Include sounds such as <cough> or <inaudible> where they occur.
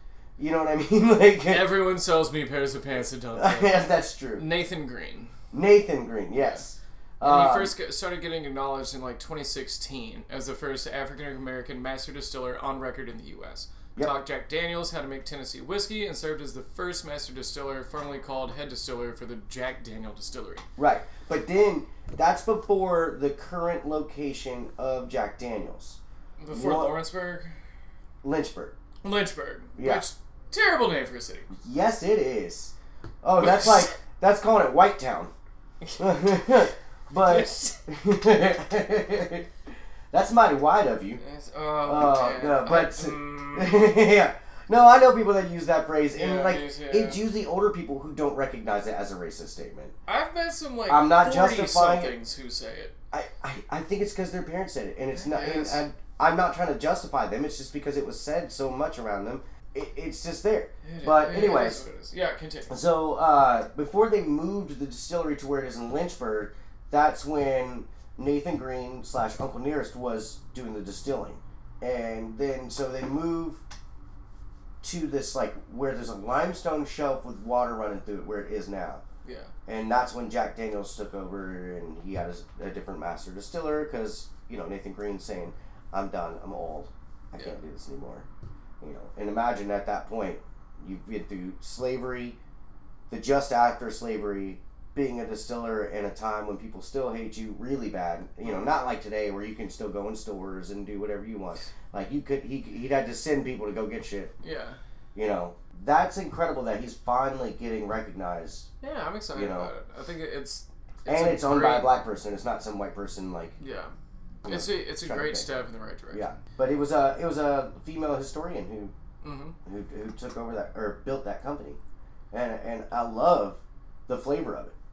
You know what I <laughs> mean? Like Everyone sells me pairs of pants <laughs> that don't fit. yeah, that's true. Nathan Green. Nathan Green, yes. And Um, he first got- started getting acknowledged in like 2016 as the first African American master distiller on record in the U.S. Yep. Taught Jack Daniels how to make Tennessee whiskey and served as the first master distiller, formerly called head distiller for the Jack Daniel Distillery. Right. But then that's before the current location of Jack Daniels. Before What? Lawrenceburg, Lynchburg. Lynchburg, Yeah. which terrible name for a city. Yes it is. Oh, that's like that's calling it White Town. <laughs> but <laughs> that's mighty wide of you. Yes, oh, Oh, damn. no, I- but <laughs> mm, yeah, no, I know people that use that phrase, and Yeah, like it is, yeah. it's usually older people who don't recognize it as a racist statement. I've met some like I'm not 40 justifying it. somethings who say it. I, I, I think it's because their parents said it, and it's not. And, Yes. and I'm not trying to justify them. It's just because it was said so much around them. It, it's just there. It- But it is anyways. what it is. yeah, continue. So uh, before they moved the distillery to where it is in Lynchburg, that's when Nathan Green slash Uncle Nearest was doing the distilling, and then so they move to this like where there's a limestone shelf with water running through it where it is now, Yeah, and that's when Jack Daniels took over and he had a, a different master distiller because you know Nathan Green's saying, "I'm done. I'm old. I Yeah. can't do this anymore." You know, and imagine at that point you've been through slavery, the just after slavery, being a distiller in a time when people still hate you really bad. You know, not like today where you can still go in stores and do whatever you want. Like you could, he he'd had to send people to go get shit. yeah, You know, that's incredible that he's finally getting recognized yeah. I'm excited You know. about it. I think it- it's, it's and a it's owned by a great- black person. It's not some white person like Yeah. Yeah. It's a it's a Trying to great think. step in the right direction. yeah. But it was a it was a female historian who hmm who, who took over that or built that company, and and I love the flavor of it.